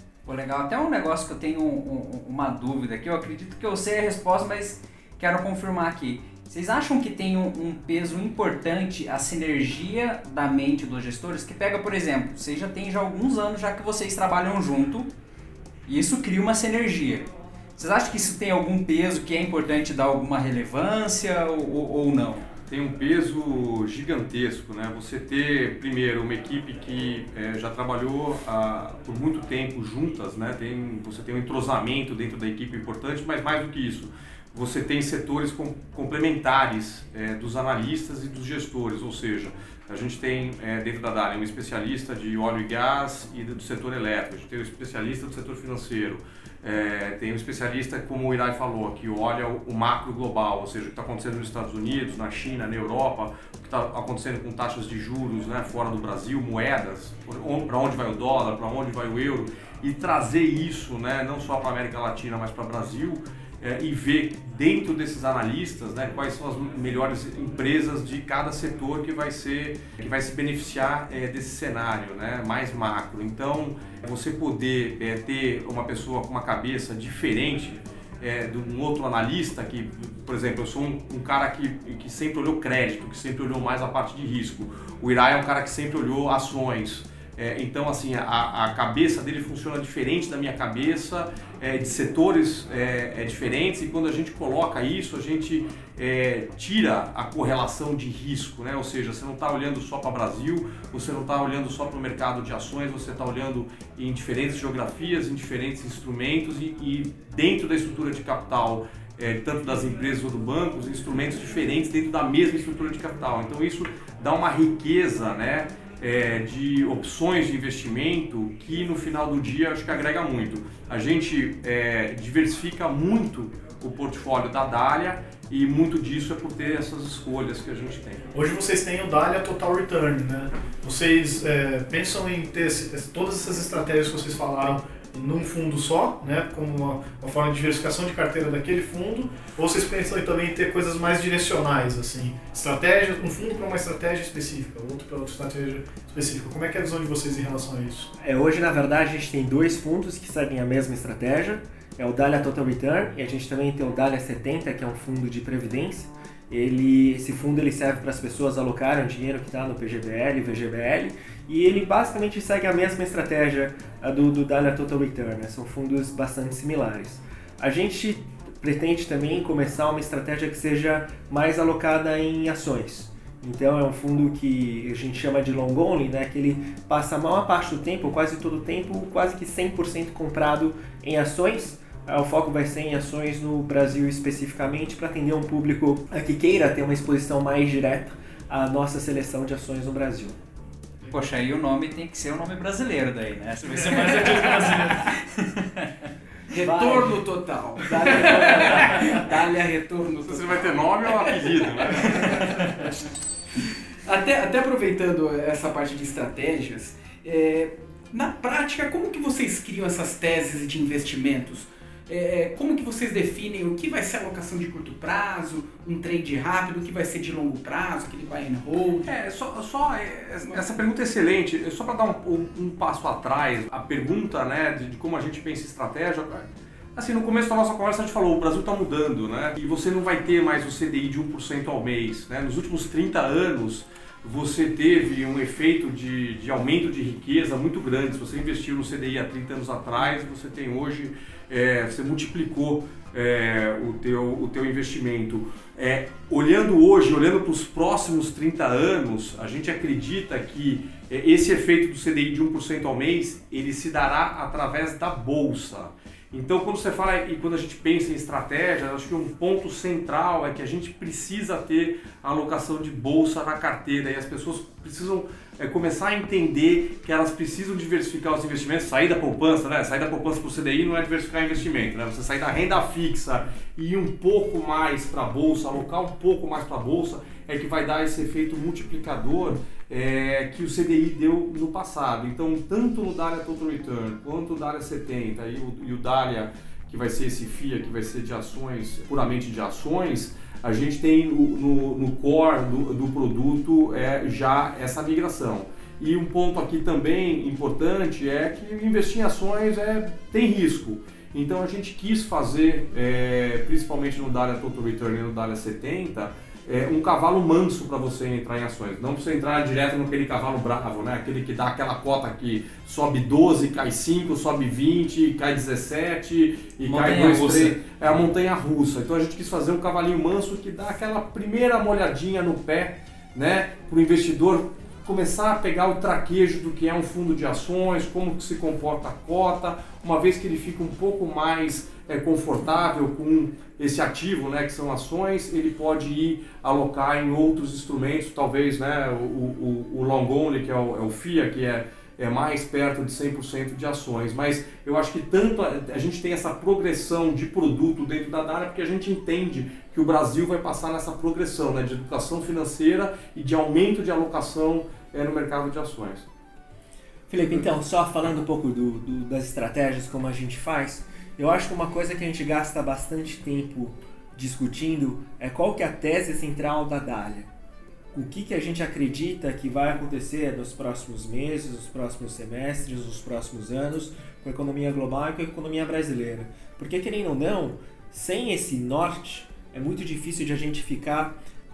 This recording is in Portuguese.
Pô, legal. Até um negócio que eu tenho um, um, uma dúvida aqui, eu acredito que eu sei a resposta, mas quero confirmar aqui. Vocês acham que tem um, um, peso importante a sinergia da mente dos gestores? Que pega, por exemplo, vocês já têm já alguns anos já que vocês trabalham junto e isso cria uma sinergia. Vocês acham que isso tem algum peso que é importante dar alguma relevância ou, ou não? Tem um peso gigantesco, né? Você ter, primeiro, uma equipe que é, já trabalhou ah, por muito tempo juntas, né? Tem, você tem um entrosamento dentro da equipe importante, mas mais do que isso, você tem setores com, complementares é, dos analistas e dos gestores, ou seja, a gente tem é, dentro da DARE um especialista de óleo e gás e do setor elétrico, a gente tem um especialista do setor financeiro, é, tem um especialista, como o Irai falou, que olha o, o macro global, ou seja, o que está acontecendo nos Estados Unidos, na China, na Europa, o que está acontecendo com taxas de juros né, fora do Brasil, moedas, para onde vai o dólar, para onde vai o euro, e trazer isso né, não só para a América Latina, mas para o Brasil, é, e ver dentro desses analistas né, quais são as melhores empresas de cada setor que vai ser que vai se beneficiar é, desse cenário né, mais macro. Então, você poder é, ter uma pessoa com uma cabeça diferente é, de um outro analista que, por exemplo, eu sou um, um, cara que, que sempre olhou crédito, que sempre olhou mais a parte de risco. O Irai é um cara que sempre olhou ações. É, então, assim, a, a, cabeça dele funciona diferente da minha cabeça, é, de setores é, é, diferentes, e quando a gente coloca isso, a gente é, tira a correlação de risco, né? ou seja, você não está olhando só para o Brasil, você não está olhando só para o mercado de ações, você está olhando em diferentes geografias, em diferentes instrumentos e, e dentro da estrutura de capital é, tanto das empresas ou do banco, instrumentos diferentes dentro da mesma estrutura de capital. Então isso dá uma riqueza né, é, de opções de investimento que no final do dia acho que agrega muito. A gente é, diversifica muito o portfólio da Dália e muito disso é por ter essas escolhas que a gente tem. Hoje vocês têm o Dália Total Return, né? Vocês é, pensam em ter todas essas estratégias que vocês falaram num fundo só, né, como uma, uma, forma de diversificação de carteira daquele fundo, ou vocês pensam também em ter coisas mais direcionais, assim, estratégia, um fundo para uma estratégia específica, outro para outra estratégia específica. Como é que é a visão de vocês em relação a isso? É, hoje, na verdade, a gente tem dois fundos que seguem a mesma estratégia, é o Dália Total Return e a gente também tem o Dália 70, que é um fundo de previdência. Ele, esse fundo ele serve para as pessoas alocarem o dinheiro que está no PGBL VGBL e ele basicamente segue a mesma estratégia do, do Dahlia Total Return, né? são fundos bastante similares. A gente pretende também começar uma estratégia que seja mais alocada em ações. Então é um fundo que a gente chama de long only, né? que ele passa a maior parte do tempo, quase todo o tempo, quase que 100% comprado em ações, o foco vai ser em ações no Brasil especificamente para atender um público que queira ter uma exposição mais direta à nossa seleção de ações no Brasil. Poxa, aí o nome tem que ser o um nome brasileiro daí, né? Vai ser mais brasileiro. Retorno total. Dália retorno total. Você vai ter nome ou apelido, né? Até, até aproveitando essa parte de estratégias, é, na prática, como que vocês criam essas teses de investimentos? É, como que vocês definem o que vai ser alocação de curto prazo, um trade rápido, o que vai ser de longo prazo, aquele buy and hold? É, só, só é, essa pergunta é excelente. Só para dar um, um, passo atrás, a pergunta né, de, de como a gente pensa estratégia. Assim, no começo da nossa conversa a gente falou, o Brasil está mudando, né? E você não vai ter mais o CDI de 1% ao mês. Né? Nos últimos 30 anos, você teve um efeito de, de aumento de riqueza muito grande. Se você investiu no CDI há 30 anos atrás, você tem hoje, é, você multiplicou é, o, teu, o teu investimento. É, olhando hoje, olhando para os próximos 30 anos, a gente acredita que é, esse efeito do CDI de 1% ao mês, ele se dará através da Bolsa. Então, quando você fala e quando a gente pensa em estratégia, acho que um ponto central é que a gente precisa ter a alocação de bolsa na carteira e as pessoas precisam é, começar a entender que elas precisam diversificar os investimentos, sair da poupança, né? Sair da poupança para o CDI não é diversificar investimento, né? Você sair da renda fixa e ir um pouco mais para a bolsa, alocar um pouco mais para a bolsa, é que vai dar esse efeito multiplicador é, que o CDI deu no passado. Então, tanto no Dália Total Return quanto no Dália 70 e o, e o Dália, que vai ser esse FIA, que vai ser de ações, puramente de ações, a gente tem no, no core do, do produto é, já essa migração. E um ponto aqui também importante é que investir em ações é, tem risco. Então a gente quis fazer, é, principalmente no Dália Total Return e no Dália 70, é, um cavalo manso para você entrar em ações. Não para você entrar direto naquele cavalo bravo, né? aquele que dá aquela cota que sobe 12, cai 5, sobe 20, cai 17 e montanha cai 2, russa. 3. É a montanha russa. Então a gente quis fazer um cavalinho manso que dá aquela primeira molhadinha no pé né? para o investidor começar a pegar o traquejo do que é um fundo de ações, como se comporta a cota, uma vez que ele fica um pouco mais é, confortável com esse ativo, né, que são ações, ele pode ir alocar em outros instrumentos, talvez né, o, o, o long only, que é o, é o FIA, que é, é mais perto de 100% de ações. Mas eu acho que tanto a, a, gente tem essa progressão de produto dentro da DARA, porque a gente entende que o Brasil vai passar nessa progressão né, de educação financeira e de aumento de alocação é, no mercado de ações. Felipe, então, só falando um pouco do, do, das estratégias, como a gente faz, eu acho que uma coisa que a gente gasta bastante tempo discutindo é qual que é a tese central da Dália. O que, que a gente acredita que vai acontecer nos próximos meses, nos próximos semestres, nos próximos anos com a economia global e com a economia brasileira. Porque, querendo ou não, sem esse norte, é muito difícil de a gente ficar